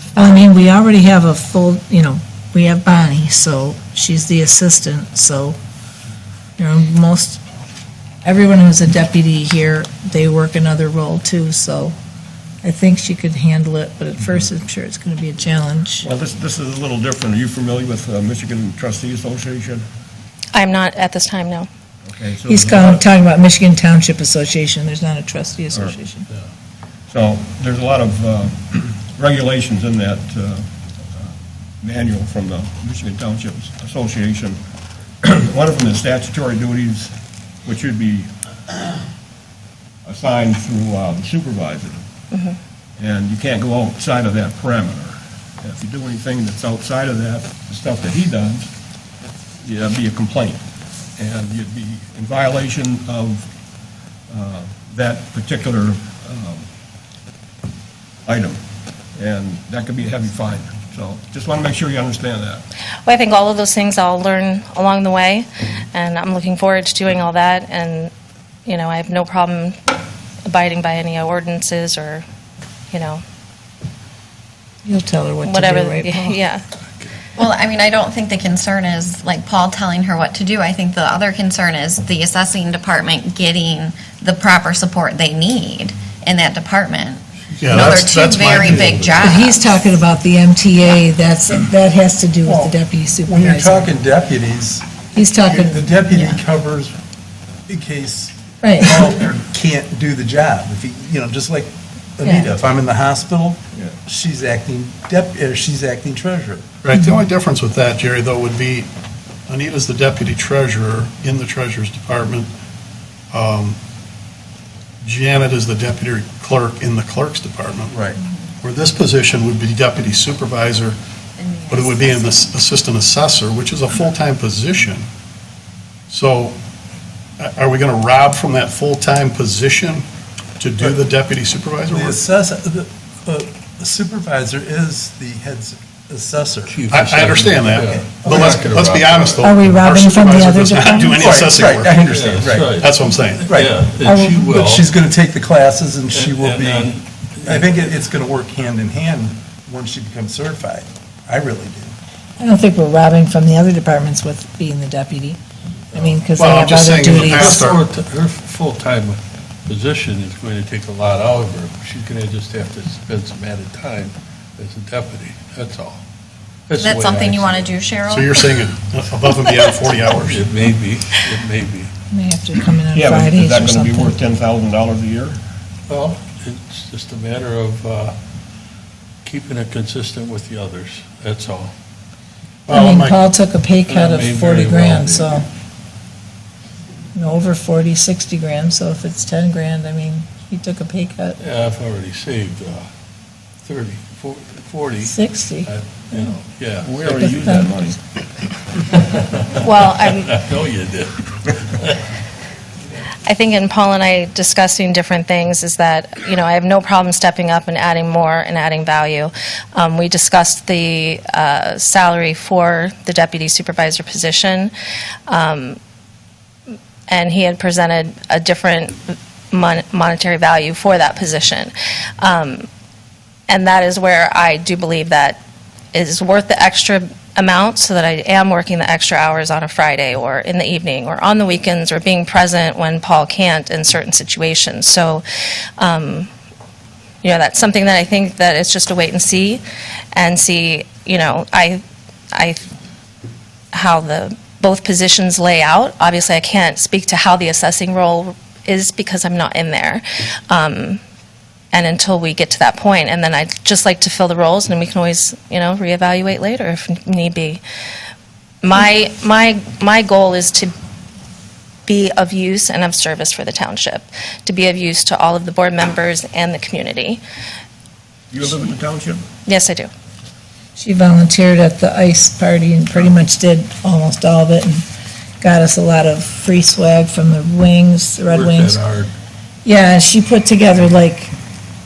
Well, I mean, we already have a full, you know, we have Bonnie, so she's the assistant, so, you know, most, everyone who's a deputy here, they work another role too, so I think she could handle it, but at first, I'm sure it's gonna be a challenge. Well, this, this is a little different. Are you familiar with uh, Michigan Trustees Association? I'm not at this time, no. Okay, so He's there's a lot- kind of talking about Michigan Township Association, there's not a trustee association. So there's a lot of uh, regulations in that uh, manual from the Michigan Township Association. One of them is statutory duties, which should be assigned through uh, the supervisor. And you can't go outside of that parameter. If you do anything that's outside of that, the stuff that he does, it'd be a complaint. And you'd be in violation of uh, that particular um, item, and that could be a heavy fine. So just want to make sure you understand that. Well, I think all of those things I'll learn along the way, Mm-hmm. and I'm looking forward to doing all that, and, you know, I have no problem abiding by any ordinances or, you know, You'll tell her what to do, whatever, right, Paul? yeah. well, I mean, I don't think the concern is like Paul telling her what to do. I think the other concern is the assessing department getting the proper support they need in that department. Yeah, No, they're that's- two that's my very deal big with it. jobs. But he's talking about the MTA, that's, that has to do with the deputy When you're supervisor. talking deputies, He's talking. the deputy yeah, covers in case Right. Paul can't do the job. If he, you know, just like Anita, Yeah. if I'm in the hospital, Yeah. she's acting dep, or she's acting treasurer. Right, the only difference with that, Jerry, though, would be Anita's the deputy treasurer in the treasurer's department. Um, Janet is the deputy clerk in the clerk's department. Right. Where this position would be deputy supervisor, but it would be an ass- assistant assessor, which is a full-time position. So a- are we going to rob from that full-time position to do the deputy supervisor The work? assessor, the the supervisor is the head's assessor. I, I understand that, but let's, let's be honest, though. Are we our robbing from the supervisor other does not Do any Right, assessing right, work. I understand, That's right, right. That's what I'm saying. right. Yeah, and she will. But she's going to take the classes and she And- will and be, then- I think it- it's going to work hand in hand once she becomes certified. I really do. I don't think we're robbing from the other departments with being the deputy. I mean, because they Well, have I'm just other saying in the duties. past- Her full- her full-time position is going to take a lot out of her. She's going to just have to spend some added time as a deputy, that's all. That's the That's way something I you see want to it. do, Cheryl? So you're saying it above and beyond 40 hours? It may be, it may be. May have to come in on Yeah, but Fridays is that or going to be worth something. $10,000 a year? Well, it's just a matter of uh, keeping it consistent with the others, that's all. I mean, Well, Oh, my- Paul took a pay cut That of may 40 very well grand, be. so, you know, over 40, 60 grand, so if it's 10 grand, I mean, he took a pay cut, Yeah, I've already saved uh, 30, 40, 40, 60. I- you know, yeah. We already used that money. Well, I'm, I know you did. I think in Paul and I discussing different things is that, you know, I have no problem stepping up and adding more and adding value. Um, we discussed the uh, salary for the deputy supervisor position, um, and he had presented a different mon- monetary value for that position. Um, and that is where I do believe that it is worth the extra amount so that I am working the extra hours on a Friday or in the evening or on the weekends or being present when Paul can't in certain situations. So, um, you know, that's something that I think that it's just a wait and see and see, you know, I, I, how the, both positions lay out. Obviously, I can't speak to how the assessing role is because I'm not in there. Um, and until we get to that point, and then I'd just like to fill the roles, and then we can always, you know, reevaluate later if need be. My, my, my goal is to be of use and of service for the township, to be of use to all of the board members and the community. You live in the township? Yes, I do. She volunteered at the ICE party and pretty much did almost all of it and got us a lot of free swag from the Wings, the Red Worked Wings. that hard, Yeah, she put together like